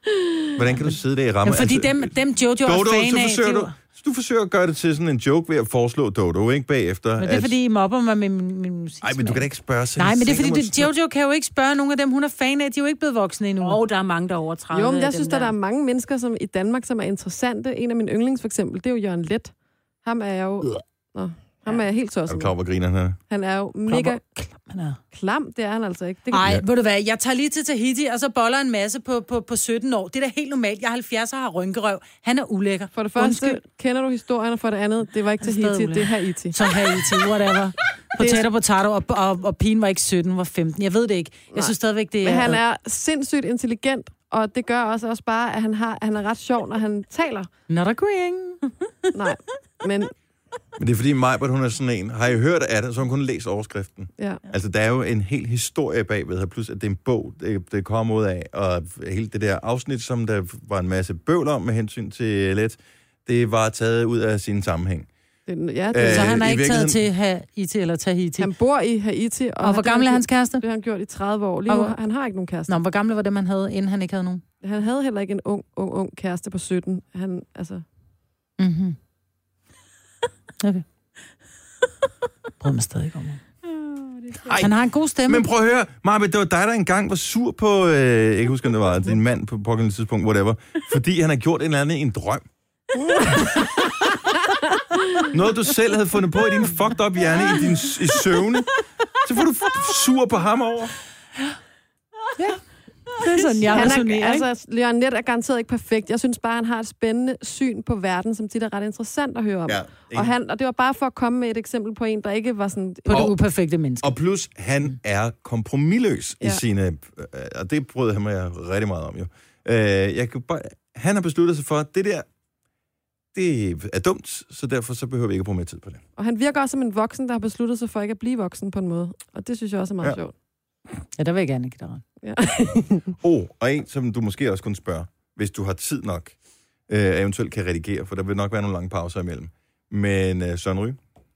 Hvordan kan du sidde der i Ja, rammen? Altså, fordi dem, dem Jojo er Dodo, fan så af, det er forsøger jo- du, du forsøger at gøre det til sådan en joke ved at foreslå Dodo, ikke? Bagefter. Men det er at- fordi, I mobber mig med min, min musik. Ej, men du kan da ikke spørge selv. Nej, men det er fordi, det, Jojo kan jo ikke spørge nogen af dem, hun er fan af. De er jo ikke blevet voksne endnu. Og der er mange, der er over 30 Jo, men af jeg dem synes, at der er mange mennesker som i Danmark, som er interessante. En af mine yndlings, for eksempel, det er jo Jørgen Let. Ham er jeg jo... Nå, ham er jeg helt Er du tosset. klar med. over, grineren her? Han er jo mega Nej, klam. Det er han altså ikke. Det kan... Ej, ved du hvad, jeg tager lige til Tahiti, og så boller en masse på, på, på 17 år. Det er da helt normalt. Jeg er 70 og har rynkerøv. Han er ulækker. For det første, Undskyld. kender du historien, og for det andet, det var ikke Han er stadig Tahiti, det er ulækker. Haiti. Så Haiti, whatever. Potato, potato, og, og, og pigen var ikke 17, hun var 15. Jeg ved det ikke. Jeg synes stadigvæk, det er... Men han er sindssygt intelligent, og det gør også, også bare, at han, har, han er ret sjov, når han taler. Not agreeing. Nej, men Men det er fordi Majbert, hun er sådan en. Har I hørt af det, så har hun kun læst overskriften. ja. Altså, der er jo en hel historie bagved her, plus at det er en bog, det, det kommer ud af, og hele det der afsnit, som der var en masse bøvl om med hensyn til let, det var taget ud af sin sammenhæng. Det, ja Øh, det, Så øh, han har i ikke taget til virkeligheden- Haiti eller Tahiti. han bor i Haiti. Og, Og hvor gammel er hans kæreste? Det har han gjort i 30 år. Lige nu, Og- han har ikke nogen kæreste. Nå, hvor gamle var dem, han havde, inden han ikke havde nogen? Han havde heller ikke en ung, ung, ung kæreste på 17. Han, altså, Mhm. Okay. Prøv mig stadig ikke om ham. Ej, Han har en god stemme. men prøv at høre, Majbert, det var dig, der engang var sur på, øh, jeg kan ikke huske, om det var din mand på pågældende tidspunkt, whatever, fordi han har gjort en eller anden i en drøm. Noget, du selv havde fundet på i din fucked up hjerne i din s- i søvne. Så får du f- sur på ham over. det er sådan, jeg han er, resonerer, ikke? altså, Leon Net er garanteret ikke perfekt. Jeg synes bare, han har et spændende syn på verden, som tit er ret interessant at høre om. og, han, og det var bare for at komme med et eksempel på en, der ikke var sådan... På det Og- uperfekte menneske. Og plus, han er kompromilløs ja. i Ja. sine... øh, Og det brød han mig rigtig meget om, jo. Øh, jeg kan bare, han har besluttet sig for, at det der, det er dumt, så derfor så behøver vi ikke at bruge mere tid på det. Og han virker også som en voksen, der har besluttet sig for ikke at blive voksen på en måde. Og det synes jeg også er meget Ja. ja. sjovt. Ja, der vil jeg gerne give dig ret. Ja. Oh, og en, som du måske også kunne spørge, hvis du har tid nok, øh, eventuelt kan redigere, for der vil nok være nogle lange pauser imellem. Men øh, Søren Ryge,